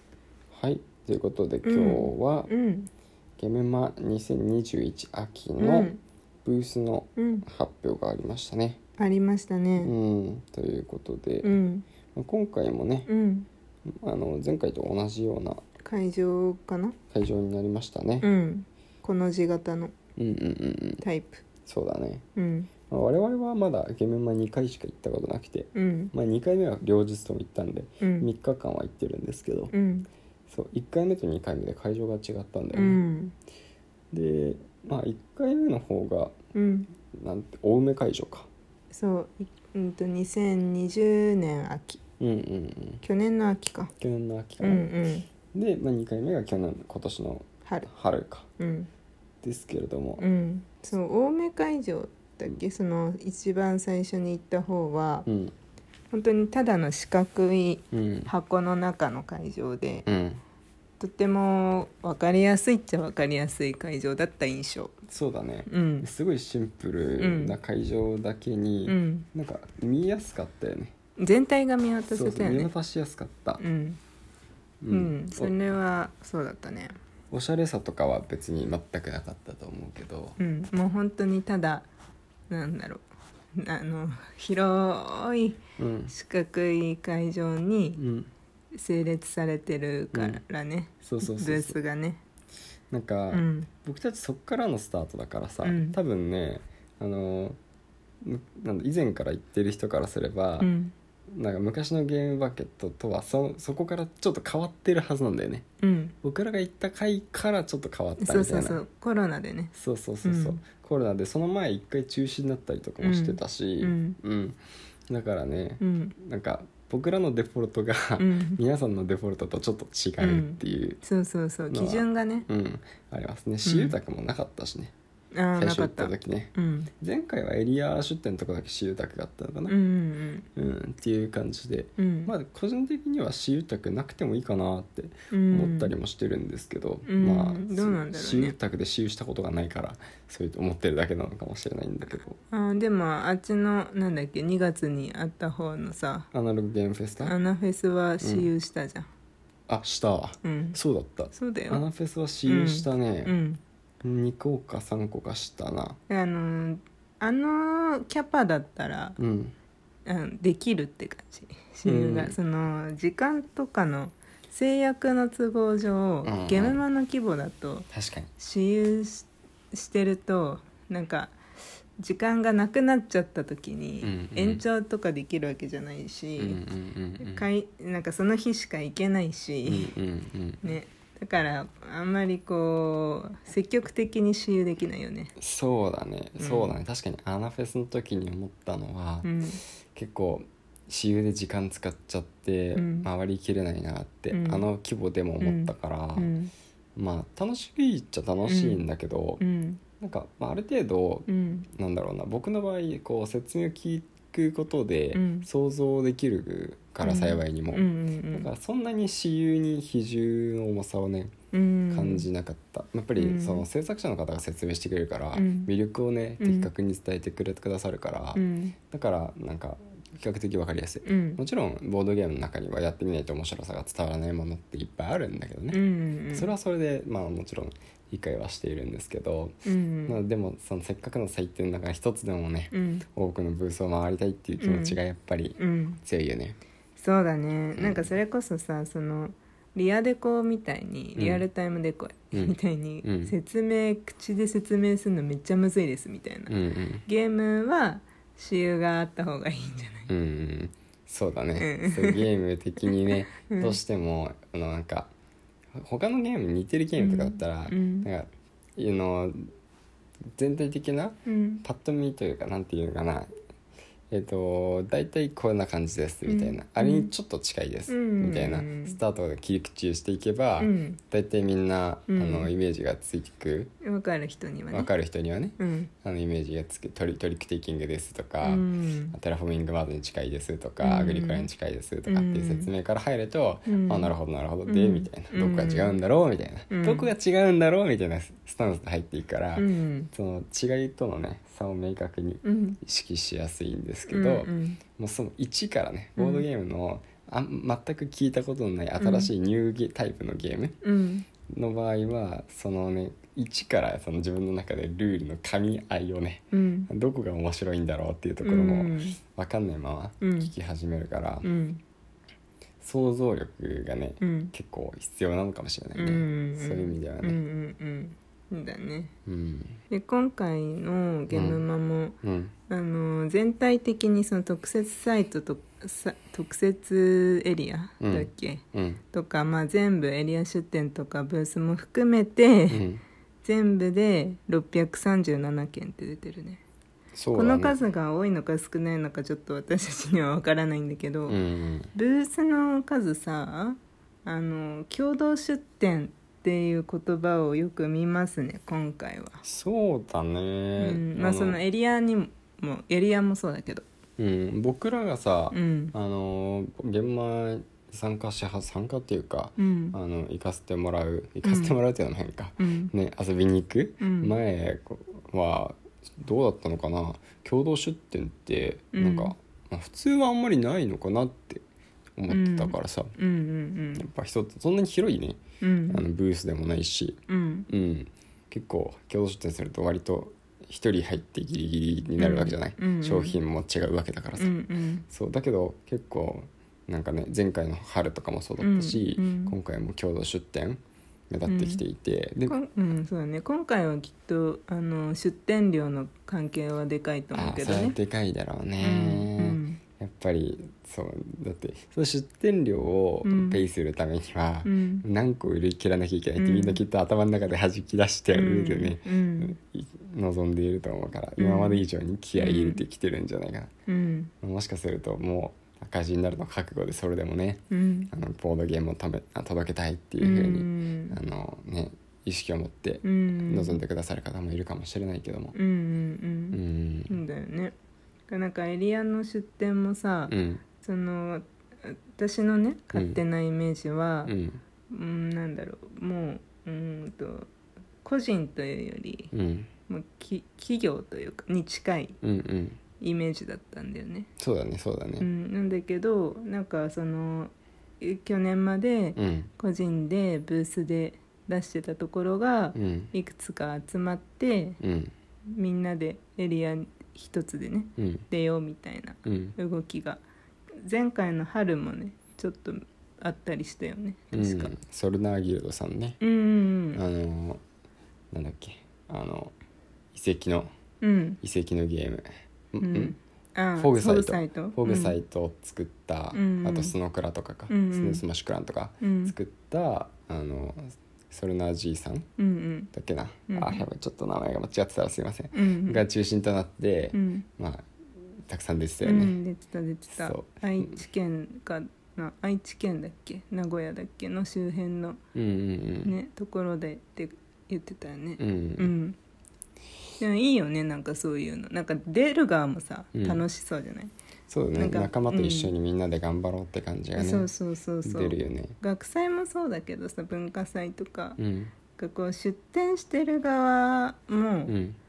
はい、ということで今日は、うん、ゲメマ2021秋うのん、ブースのうん、発表がありましたね。ありましたうね。ん、ということで、うん、まあ今回もね、うん、あの前回と同じような会場かな。会場になりましたねう。ん、この字型のうん、うん、うんうんタイプ。そうだね。うん、まあ我々はまだゲメマ2回しか行ったことなくて、うん、まあ、2回目は両日とも行ったんでうん、 3日間は行ってるんですけど、うん、そう1回目と2回目で会場が違ったんだよね。うん、で、まあ、1回目の方がうん、なんて青梅会場か。そう、いうんと2020年秋、うんうんうん。去年の秋か。去年の秋かうな。ん、うん、で、まあ、2回目が去年今年の春。春かうん。ですけれども、うん、そう青梅会場だっけその一番最初に行った方は、うん本当にただの四角いうん箱の中の会場でうん、とても分かりやすいっちゃ分かりやすい会場だった印象そうだねうんすごいシンプルな会場だけに、うんなんか見やすかったよね全体が見渡そうせそたうよ見ね渡しやすかった、うんううんん、それはそうだったねおおしゃれさとかは別に全くなかったと思うけどうんもう本当にただなんだろうあの広いうん、四角い会場にうん、整列されてるからね、そうそうブそうーそスうがね、なんか、うん、僕たちそっからのスタートだからさ、うん多分ねあのむなんだ以前から言ってる人からすれば、うん、なんか昔のゲームバケットとはそそこからちょっと変わってるはずなんだよねうん、僕らが行った回からちょっと変わったみたいそなうそうそうコロナでねそうそうそうそううんコロナでその前一回中止になったりとかもしてたし、うんうんだからねう、んなんか僕らのデフォルトが、うん皆さんのデフォルトとちょっと違うっていう、そうそうそう基準がねうんありますね私有宅もなかったしね、ああ最な初行かっったたうん時ねうん前回はエリア出店のとこだけ私有宅があったのかうな、んうんっていう感じで。うんまあ、個人的には私有宅なくてもいいかなってうん思ったりもしてるんですけど、うんまあうんどうなんだろう私ね有宅で私有したことがないからそういう思ってるだけなのかもしれないんだけどあーでもあっちのなんだっけ2月にあった方のさアナログゲームフェスアタナフェスは私有したじゃんあしたわうんそうだったそうだアナよフェスは私有したうね、ん2個か3個かしたなあのーあのキャパだったらうんうん、できるって感じ私有が、うんその時間とかの制約の都合上、うんうんゲムマの規模だと確かに私有ししてるとなんか時間がなくなっちゃった時うんにうん延長とかできるわけじゃないうんうんし、うんうんかいなんかその日しか行けないし、うんうんうんねだからあんまりこう積極的に私有できないよね。そうだねそうだね、うん確かにアナフェスの時に思ったのは、うん、結構私有で時間使っちゃってうん回りきれないなって、うんあの規模でも思ったから、うんまあ楽しいっちゃ楽しいんだけど、うんなんか、まあ、ある程度うんなんだろうな僕の場合こう説明を聞くことでうん想像できるから、幸いにも、うんうんうんだからそんなに私有に比重の重さをね感感じなかった、やっぱうりんその制作者の方が説明してくれるから、うん魅力をねうん的確に伝えてくれてくださるから、うんだからなんか比較的わかりやすい、うんもちろんボードゲームの中にはやってみないと面白さが伝わらないものっていっぱいあるんだけどうね、んうんそれはそれでまあもちろん理解はしているんですけど、うんまあ、でもそのせっかくの祭典の中一つでもね、うん多くのブースを回りたいっていう気持ちがやっぱりうん強いよね。そうだねうんなんかそれこそさそのリアデコみたいにうんリアルタイムデコうんみたいにうん説明口で説明するのめっちゃむずいですみたいうん、なうんゲームは私有があった方がいいんじゃないうんうんそうだね、うんそうゲーム的にね、 うんどうしてもあのなんか他のゲーム似てるゲームとかだったら、うんなんかあの全体的なうんパッと見というかなんていうのかなえっと大体こんな感じですみたいな、うんあれにちょっと近いです、うんみたいなスタートが切り口をしていけば、うん大体みんな、うんあのイメージがついてく分かる人にはね分かる人にはねうんあのイメージがつくトリトリックテイキングですとか、うんテラフォーミングマードに近いですとか、うんアグリコラに近いですとかっていう説明から入ると、うんあなるほどなるほどうんで、みたいなどこが違うんだろうみたいな、うんどこが違うんだろうみたいなスタンスで入っていくから、うんその違いとのね差を明確にうん意識しやすいんですけうんど、うんもうその1からねうんボードゲームの、あん全く聞いたことのない新しいニューゲタイプのゲームうんの場合はそのね1からその自分の中でルールの噛み合いをねうんどこが面白いんだろうっていうところも、わかんないままうん聞き始めるから、うん想像力がね、うん結構必要なのかもしれないね、うんそういう意味ではうんねうんうんだねうんで今回の「ゲムマも」うんあの全体的にその特設サイトとさ特設エリアだっけ、うんとか、まあ、全部エリア出店とかブースも含めて、 うん全部で637件って出てるねそうこだねの数が多いのか少ないのかちょっと私たちには分からないんだけど、うんブースの数さあの共同出店っていう言葉をよく見ますね今回は、そうだね、うんまあ、そののエリアにもエリアもそうだけどうん、僕らがさ、うんあの現場に参加しは参加っていうか、うんあの行かせてもらう行かせてもらうっていうのも変か、うんね遊びに行く、うん前はどうだったのかな共同出店ってうんなんか、まあ普通はあんまりないのかなって思ってたからさ、うんやっぱ人ってそんなに広いね、うんうんあのブースでもないし、うんうん、結構共同出店すると割と1人入ってギリギリになるわけじゃない、うんうん商品も違うわけだからさ、うんうんそうだけど結構なんかね前回の春とかもそうだったし、うんうん今回も共同出店目立ってきていて、でこんうんそうだね今回はきっとあの出店料の関係はでかいと思あうけーどそれはねでかいだろうね、うんやっぱりそうだってその出店料をうんペイするためにはう、ん何個売り切らなきゃいけないって、うんみんなきっと頭の中で弾き出してうルんールね、うんい望んでいると思うから、うん今まで以上に気合い入れてきてるんじゃないかな、うんもしかするともう赤字になるの覚悟でそれでもねうんあのボードゲームをためあ届けたいっていううふうに、んあのね意識を持ってうん望んでくださる方もいるかもしれないけどもうんううんうんうんんだよねなんかエリアの出店もさ、うんその私のね勝手なイメージはう、んうん、なんだろうもううんと個人というよりうんもうき企業というかに近いうんうんイメージだったんだよね、そうだねそうだうねん、なんだけどなんかそのえ去年までうん個人でブースで出してたところがうんいくつか集まってうんみんなでエリア一つでねうん出ようみたいなうん動きが前回の春もねちょっとあったりしたよねう確かんソルナーギルドさんねうんあうんのなんだっけあの遺跡のうん遺跡のゲームうんうんあフォグサイトトフォグサイトを作った、うんあとスノクラとかか、うんスノースマッシュクランとかうん作った、あのソルナージーさんうんうんだっけな、うんあやばいちょっと名前が間違ってたらすいません、うんうんが中心となって、うんまあたくさん出てたうよね、ん出てた出てたそう愛知県かな愛知県だっけ名古屋だっけの周辺のうん、うんうんねところでって言ってたよねううんんでもいいよねなんかそういうのなんか出る側もさうん楽しそうじゃないそうだなねんか仲間と一緒にみんなで頑張ろうって感じがね、そうそうそうそう出るよね学祭もそうだけどさ文化祭とかうんがこう出展してる側もうん